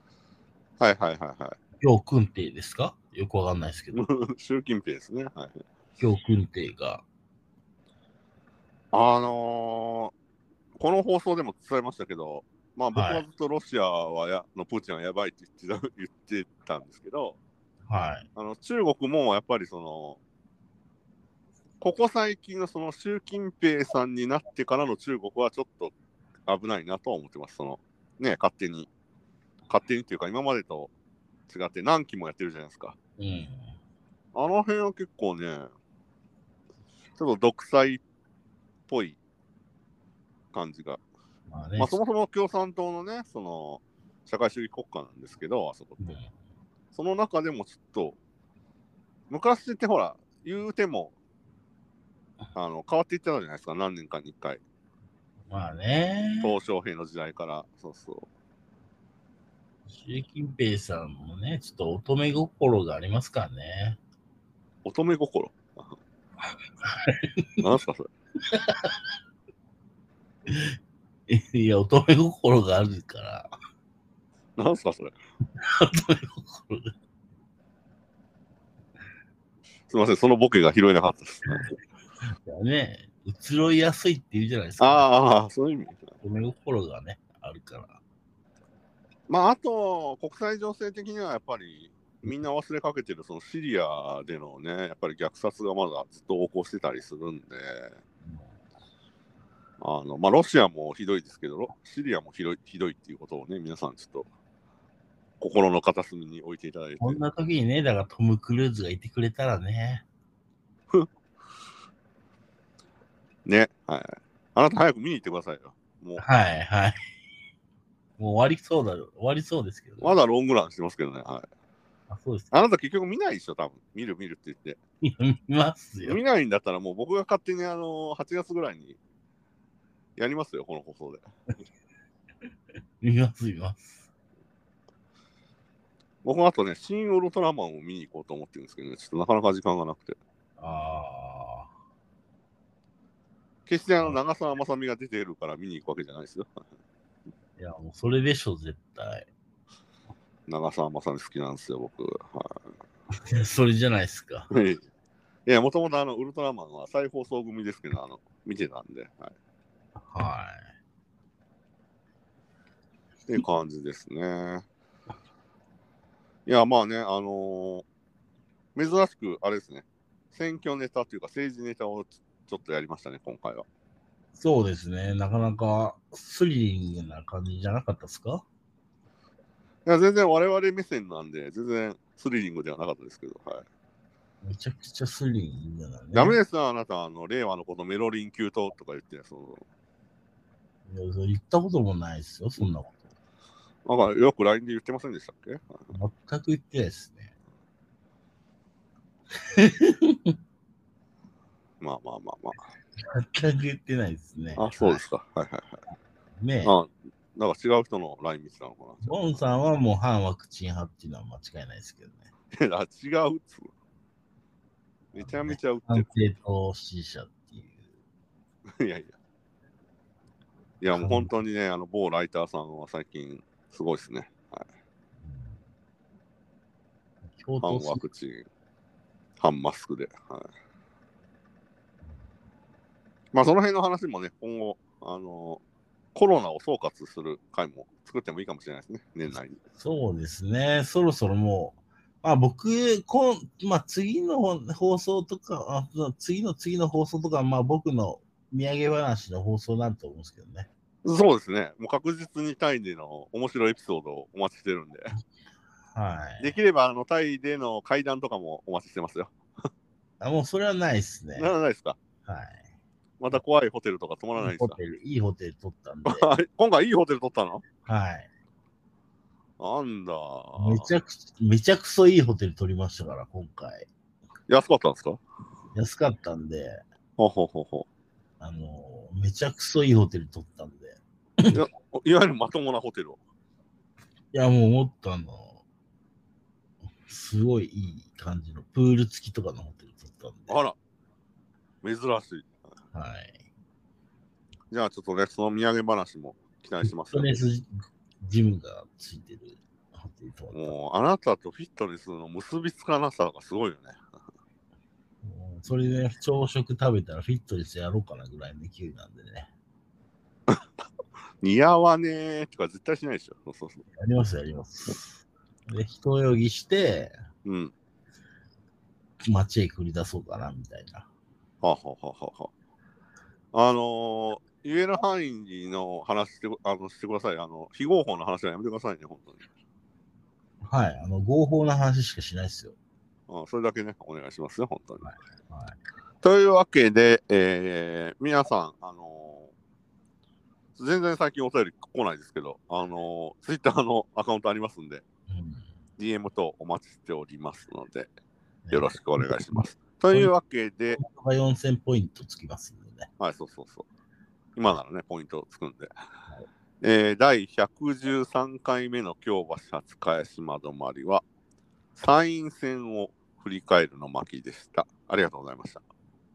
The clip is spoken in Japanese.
はいはいはいは楊君平ですかよくわかんないです けど、い。習近平ですね。はい。楊君平が。あのーこの放送でも伝えましたけど、まあ、僕ははいずっとロシアはや、のプーチンはやばいって言ってた言ってたんですけど、はい。あの中国もやっぱりその、ここ最近のその習近平さんになってからの中国はちょっと危ないなとは思ってます。そのね、勝手に。勝手にっていうか、今までと違って何期もやってるじゃないですか。うん。あの辺は結構ね、ちょっと独裁っぽい感じがまあね。まあ、そもそも共産党のね、その社会主義国家なんですけど、あそこうんその中でもちょっと、昔ってほら、言うても、あの変わっていっちゃうじゃないですか、何年かに一回。まあね。鄧小平の時代から。そうそ習近平さんもね、ちょっと乙女心がありますからね。う。乙女心。何すかそれ。 いや、乙女心があるから。何すか それ。乙女心が。すみません、そのボケが拾えなかったです。ね、移ろいやすいって言うじゃないですか。ああ、そういう意味。乙女心がね、あるから。まあ、あと、国際情勢的にはやっぱり、みんな忘れかけてるそのシリアでのね、やっぱり虐殺がまだずっと横行してたりするんで、あのまあ、ロシアもひどいですけど、ロシリアもひどいひどいっていうことをね、皆さんちょっと心の片隅に置いていただいて、こんな時にね、だからトム・クルーズがいてくれたらね、ね、はい。あなた早く見に行ってくださいよ。もう、はいはい。もう終わりそうだろ、終わりそうですけど、まだロングランしてますけどね、はい。あそうです。あなた結局見ないでしょ、多分見る見るって言って。いや見ますよ。見ないんだったらもう僕が勝手にあの8月ぐらいにやりますよ、この放送で。見ます、見ます。僕はあとね、新ウルトラマンを見に行こうと思ってるんですけどね、ちょっとなかなか時間がなくて。ああ。決してあの長澤まさみが出てるから見に行くわけじゃないですよ。 いや、もうそれでしょ、絶対。 長澤まさみ好きなんですよ、僕。はいやそれじゃないですか。い。いや、もともとあの、ウルトラマンは再放送組ですけど、あの、見てたんで、はい。はっていう感じですね。いや、まあね、あのー珍しく、あれですね、選挙ネタというか政治ネタをちちょっとやりましたね、今回は。い。そうですね、なかなかスリリングな感じじゃなかったですかいや、全然我々目線なんで、全然スリリングではなかったですけど、はい。めちゃくちゃスリリングだね。ダメですよ、あなた、あの、令和のことメロリン級ととか言って、その、いや言ったこともないですよ、そんなこなんかよく LINE で言ってませんでしたっけ、はいと。全く言ってないですね。まあまあまあ全く言ってないですね。まあ。あ、そうですか。はいはいはい。ねえ、あなんか違う人の LINE 見てたのかボンさんはもう反ワクチン派っていうのは間違いないですけどね。な あ違うっつうのめちゃめちゃ売って反政党支持者っていう。 る。いやいや。いやもう本当にね、あの某ライターさんは最近すごいですね。共反闘ワすクチン、反マスクで。はい、まあその辺の話もね、今後、あのコロナを総括する回も作ってもいいかもしれないですね、年内に。そうですね、そろそろもう、まあ僕、こんまあ、次の放送とか、あ次の次の放送とか、まあ僕の土産話の放送になると思うんですけどね。そうですね、もう確実にタイでの面白いエピソードをお待ちしてるん で。はい。できればあのタイでの会談とかもお待ちしてますよ。あもうそれはないですね。なはらないですかまた怖いホテルとか泊まらないい。でいいすホかテル、いいホテル 取ったんで、あれ今回いいホテル取ったのはい。なんだ。めちゃくちゃ、めちゃくそいいホテル取りましたから、今回。安かったんですか安かったんで、ほうほうほうほあの、めちゃくそいいホテル取ったんで。う。いわゆるまともなホテルを。いや、もうもっとあの、すごいいい感じの、プール付きとかのホテル取ったんで。あら、珍しい。はい。じゃあちょっとね、その土産話も期待してまフィッすトよ。ネスジムが付いてるホテルとか、もうあなたとフィットネスの結びつかなさがすごいよね。もうそれで朝食食べたらフィットネスやろうかなぐらいの勢いなんでね。似合わねえとか絶対しないでしょ。そうそうそやります、やります。で、一泳ぎして、う。うん。街へ繰り出そうかなみたいな。はあ、はあはあはあはあ、あのー言える範囲の話してくあのしてください。あの、非合法の話はやめてくださいね、本当に。はい、あの、合法な話しかしないですよ。あそれだけね、お願いしますね、本当に。はというわけで、えー皆さん、あのー全然最近お便り来ないですけど、あのツイッター Twitter のアカウントありますんで、い。うん DM 等お待ちしておりますので、よろしくお願いします。というわけで、が4000ポイントつきますんでね。はい、そうそうそう。今ならね、ポイントつくんで。えー第113回目の京橋初返し窓まりは、参院選を振り返るの巻でした。ありがとうございました。